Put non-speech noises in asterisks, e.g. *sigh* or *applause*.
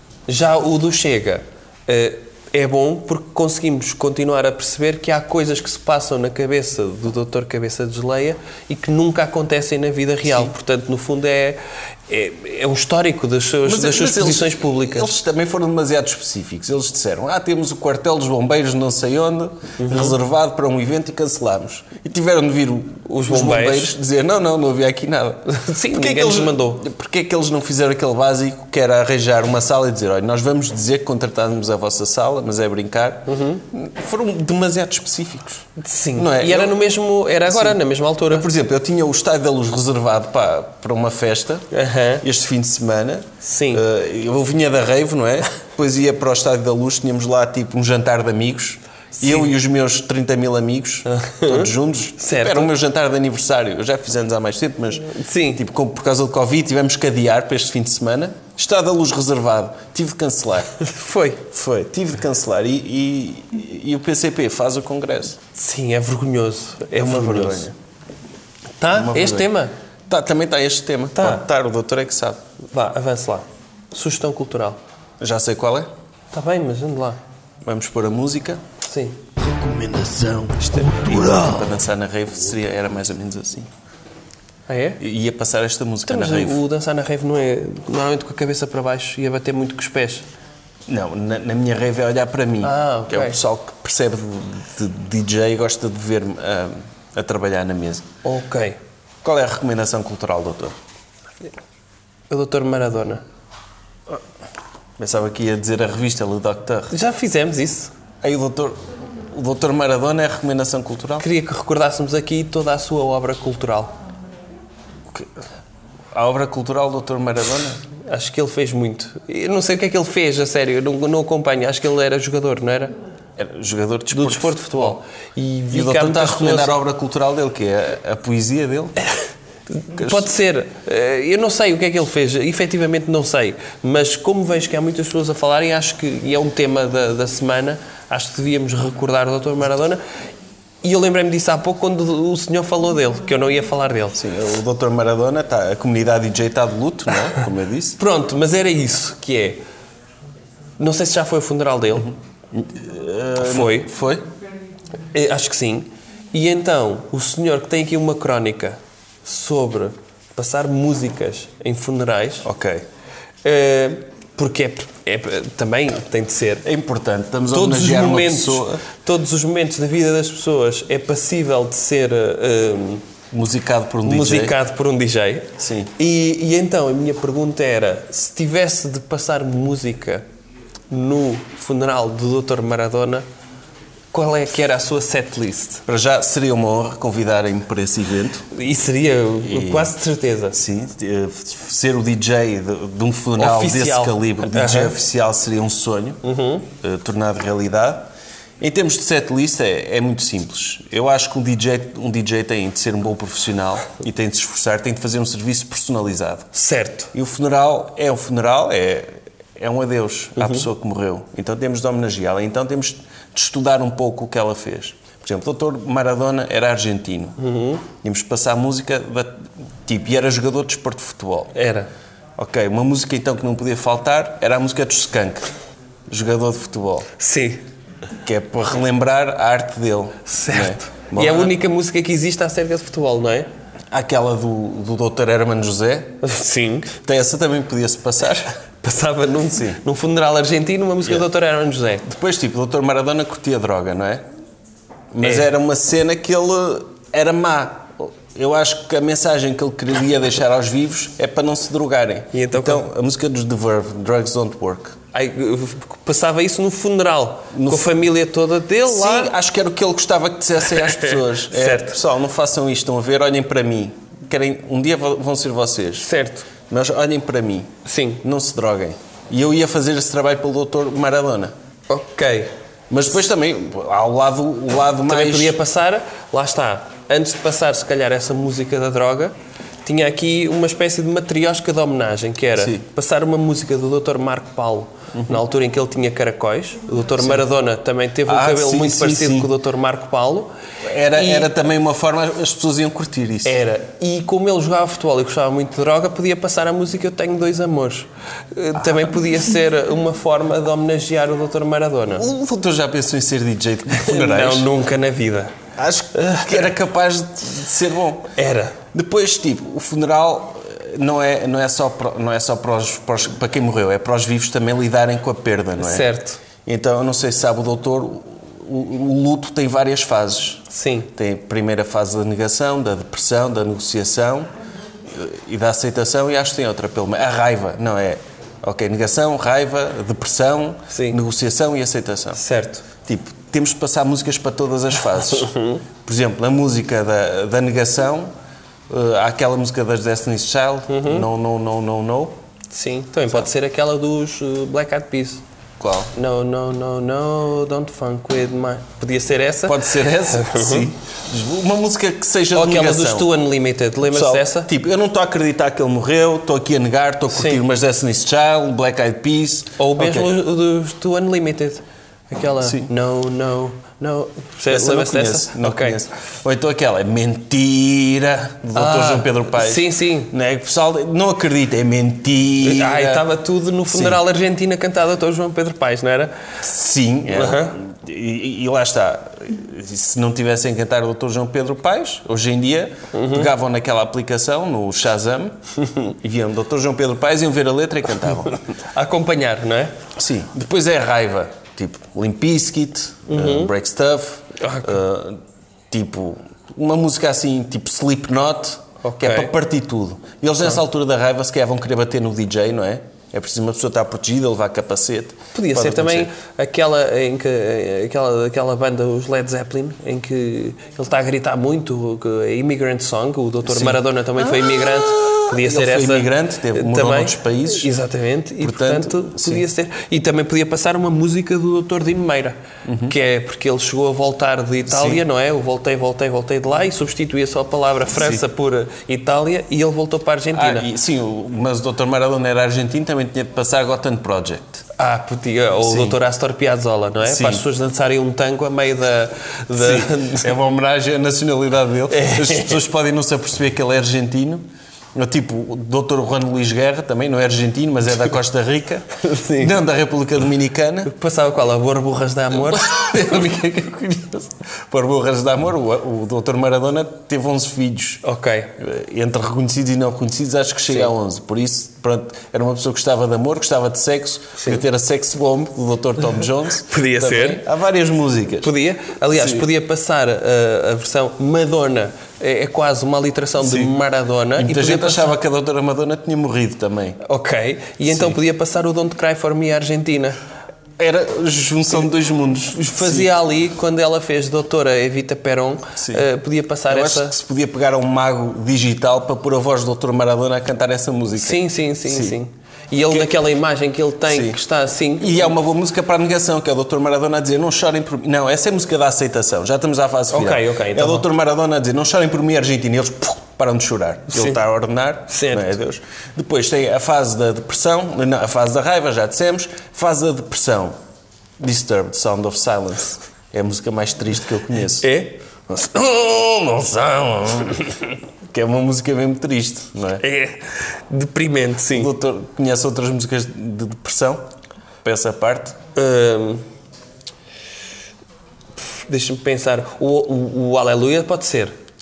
Já o do Chega eh, é bom porque conseguimos continuar a perceber que há coisas que se passam na cabeça do Dr. Cabeça de Geleia e que nunca acontecem na vida real. Portanto, no fundo, é, é, é um histórico das suas, das suas eles- posições públicas. Eles também foram demasiado específicos. Eles disseram: Ah, temos o quartel dos bombeiros, não sei onde, Uhum. reservado para um evento e cancelamos. E tiveram de vir o- os, bombeiros. bombeiros. dizer: Não, não, não havia aqui nada. *laughs* Sim, Porquê é ninguém que eles, nos mandou. Porquê é que eles não fizeram aquele básico que era arranjar uma sala e dizer: Olha, nós vamos dizer que contratámos a vossa sala, mas é brincar? Uhum. Foram demasiado específicos. Sim. Não é? E era Eu- no mesmo. Era agora, na mesma altura. Por exemplo, eu tinha o estádio da luz reservado para, para uma festa Aham. este fim de semana. Sim. Eh, eu vinha da Rave, não *laughs* é? Depois ia para o estádio da luz, tínhamos lá tipo um jantar de amigos. Eu e os meus 30 mil *laughs* amigos, todos juntos. Certo. Era o meu jantar de aniversário. Eu já fiz anos há mais tempo, mas Sim. tipo, como por causa do Covid tivemos que adiar para este fim de semana. Estádio da luz reservado, tive de *laughs* cancelar. Foi. Foi, tive de cancelar. E, e- e o PCP faz o congresso. Sim, é vergonhoso. É, uma vergonhoso. vergonha. Tá? uma este vergonha. tema? Tá, também está este tema. Tá. Pode estar, o doutor é que sabe. Vá, avance lá. Sugestão cultural. Já sei qual é. Está bem, mas ande lá. Vamos pôr a música. Sim. Recomendação E cultural. para dançar na rave seria, era mais ou menos assim. Ah, é? E Ia passar esta música Então, mas na rave. o dançar na rave não é normalmente com a cabeça para baixo e a bater muito com os pés. Não, na, na minha rave é olhar para mim. Ah, Que é o ok. pessoal que percebe de, de DJ e gosta de ver-me a, a trabalhar na mesa. Ok. Qual é a recomendação cultural, doutor? O doutor Maradona. Pensava que ia dizer a revista Le Docteur. Já fizemos isso. Aí o doutor... O doutor Maradona é a recomendação cultural? Queria que recordássemos aqui toda a sua obra cultural. A obra cultural do doutor Maradona? Acho que ele fez muito. Eu não sei o que é que ele fez, a sério. Eu não, não acompanho. Acho que ele era jogador, não era? Era jogador de Do desporto. desporto de futebol. E E vi o que doutor está há a muitas recomendar pessoas- a obra cultural dele, que é a, a poesia dele? Pode ser. Eh, Eu não sei o que é que ele fez, efetivamente não sei. Mas como vejo que há muitas pessoas a falarem, acho que e é um tema da, da semana, acho que devíamos recordar o Dr. Maradona. E eu lembrei-me disso há pouco quando o senhor falou dele, que eu não ia falar dele. Sim, o doutor Maradona, está, a comunidade DJ está de luto, não é? Como eu disse. Pronto, mas era isso que é. Não sei se já foi o funeral dele. Foi. Foi? Eh, Acho que sim. E então, o senhor que tem aqui uma crónica sobre passar músicas em funerais. Ok. Eh, porque é, é- também tem de ser. É importante, estamos a Todos os, homenagear uma momentos, pessoa todos os momentos da vida das pessoas é passível de ser eh, musicado por um DJ. musicado por um DJ. Sim. E, e então a minha pergunta era: se tivesse de passar música no funeral do Dr. Maradona, qual é que era a sua setlist? Para já, seria uma honra convidarem-me para esse evento. E seria quase de certeza. Sim, eh, f- ser o DJ de, de um funeral Oficial. desse calibre, DJ Aham. Uhum. oficial, seria um sonho eh, tornado realidade. Em termos de setlist é, é muito simples. Eu acho que um DJ, um DJ tem de ser um bom profissional e tem de se esforçar, tem de fazer um serviço personalizado. Certo. E o funeral é um funeral, é, é um adeus Uhum. à pessoa que morreu. Então temos de homenageá-la, então temos de estudar um pouco o que ela fez. Por exemplo, o Dr. Maradona era argentino. Uhum. Tínhamos de passar música da- tipo, e era jogador de desporto de futebol. Era. Ok, uma música então que não podia faltar era a música dos Skank, jogador de futebol, Sim. que é para relembrar a arte dele. Certo. não E é a Bom, única música que existe acerca de futebol, não é? Aquela do, do Dr. Hermano José, Sim. até essa também podia-se passar. *laughs* Passava num, Sim. num funeral argentino uma música do Dr. Aaron José. Depois, tipo, o Dr. Maradona curtia droga, não é? Mas É. era uma cena que ele era má. Eu acho que a mensagem que ele queria deixar aos vivos é para não se drogarem. E então a música dos The Verve, Drugs Don't Work. Ai, eu- passava isso no funeral, com a fu- família toda dele Sim, lá. acho que era o que ele gostava que dissessem *laughs* às pessoas. É, Certo. Pessoal, não façam isto, estão a ver? Olhem para mim. Querem, um dia vo- vão ser vocês. Certo. Mas olhem para mim. Sim. Não se droguem. E eu ia fazer esse trabalho pelo Dr. Maradona. Ok. Mas depois também, há o lado, o lado Também mais... podia passar, lá está, antes de passar, se calhar, essa música da droga, tinha aqui uma espécie de matriosca de homenagem, que era Sim. Uhum. passar uma música do Dr. Marco Paulo, na altura em que ele tinha caracóis. O Dr. Maradona também teve um Ah, cabelo sim, muito sim, parecido sim. com o Dr. Marco Paulo. Era, E- É. era também uma forma, as pessoas iam curtir isso. Era. E como ele jogava futebol e gostava muito de droga, podia passar a música Eu Tenho Dois Amores. Ah. Eh, Também podia ser uma forma de homenagear o Dr. Maradona. O doutor já pensou em ser DJ de Não, funerais? nunca na vida. Acho que era capaz de, de ser bom. Era. Depois, tipo, o funeral eh, não é, não é só, para, não é só para, os, para, os- para quem morreu, é para os vivos também lidarem com a perda, não é? Certo. Então, eu não sei se sabe o doutor, o, o luto tem várias fases. Sim. Tem a primeira fase da negação, da depressão, da negociação eh, e da aceitação, e acho que tem outra pelo meio. A raiva, não é? Ok, negação, raiva, depressão, Sim. negociação e aceitação. Certo. Tipo, temos de passar músicas para todas as *laughs* fases. Uhum. Por exemplo, a música da, da negação, eh, há aquela música das Destiny's Child, Uhum. No, No, No, No, No. Sim. Também pode ser aquela dos eh, Black Eyed Peas. Qual? No, no, no, no, don't funk with my... Podia ser essa? Pode ser *laughs* essa? Sim. Uma música que seja Ou de aquela negação. dos Two Unlimited. Lembras-te Pessoal, dessa? Tipo, eu não estou a acreditar que ele morreu, estou aqui a negar, estou a curtir Sim. umas Destiny's Child, Black Eyed Peas. Ou mesmo Ok. o dos Two Unlimited. Aquela... Sim. No, no, no... Essa eu não Lembras-te conheço, dessa? não Ok. conheço. Ou então aquela, é mentira, do Dr. Ah, João Pedro Paes. sim, sim. Não é? O pessoal não acredita, é mentira. Ai, estava tudo no funeral argentino cantado ao João Pedro Paes, não era? Sim, é. Aham. e, e lá está. Se não tivessem cantar o Dr. João Pedro Paes, hoje em dia Uhum. pegavam naquela aplicação, no Shazam, *laughs* e viam Dr. João Pedro Paes, iam ver a letra e cantavam. A acompanhar, não é? Sim. Depois é raiva. Tipo, Limp Bizkit, Uhum. eh, Break Stuff, Ah, eh, tipo, uma música assim, tipo Slipknot, que é Ok. Ah. para partir tudo. E eles nessa altura da raiva se calhar vão querer bater no DJ, não é? É preciso uma pessoa estar protegida, levar capacete. Podia Pode ser também acontecer. aquela, em que, aquela, aquela banda, os Led Zeppelin, em que ele está a gritar muito, que é Immigrant Song, o Dr. Maradona também foi imigrante. Podia Ah! Ele ser foi essa. imigrante, teve- morou noutros países. Exatamente, e Portanto, portanto, podia ser. E também podia passar uma música do Dr. Dino Meira, Uhum. que é porque ele chegou a voltar de Itália, não é? Eu voltei, voltei, voltei de lá e substituía só a palavra França por Itália e ele voltou para a Argentina. Ah, e, sim, o- mas o Dr. Maradona era argentino, também tinha de passar a Gotham Project. Ah, podia, ou o Dr. Astor Piazzolla, não é? Sim. Para as pessoas dançarem um tango a meio da. da- É uma homenagem à nacionalidade dele. É. As pessoas podem não se aperceber que ele é argentino. Ou Tipo, o Dr. Juan Luís Guerra também não é argentino, mas é da Costa Rica. Sim. Não, da República Dominicana. *laughs* Passava qual? A Borburras de *laughs* Amor? é Por burras de amor, o, o Dr. Maradona teve 11 filhos. ok. Entre reconhecidos e não reconhecidos, acho que chega a 11. Por isso, pronto, era uma pessoa que gostava de amor, gostava de sexo. Podia ter a Sex Bomb do Dr. Tom Jones. *laughs* Podia ser. Há várias músicas. Podia. Aliás, podia passar uh, a, versão Madonna, é, é quase uma aliteração de Sim. Maradona. E muita podia gente passar- achava que a Doutora Madonna tinha morrido também. Ok. E então podia passar o Don't Cry for Me Argentina. Era a junção de dois mundos. Fazia ali, quando ela fez Doutora Evita Peron, Sim. uh, podia passar Eu essa. acho que se podia pegar a um mago digital para pôr a voz do Dr. Maradona a cantar essa música. Sim, sim, sim, Sim. sim, E ele, naquela imagem que ele tem, Sim. que está assim. E é uma boa música para a negação, que é o Dr. Maradona a dizer não chorem por mim. Não, essa é a música da aceitação. Já estamos à fase final. Ok, ok, então é o vá. Dr. Maradona a dizer não chorem por mim, Argentina. E eles puf, param de chorar. Sim. Ele está a ordenar. Certo. Não é Deus. Depois tem a fase da depressão, não, a fase da raiva, já dissemos. Fase da depressão. Disturbed, Sound of Silence. É a música mais triste que eu conheço. É? *laughs* Não são. Que é uma música mesmo triste, não é? É. Deprimente, sim. Doutor, conhece outras músicas de depressão? Para essa parte? Hum. Deixa-me pensar. O, o, o Aleluia pode ser.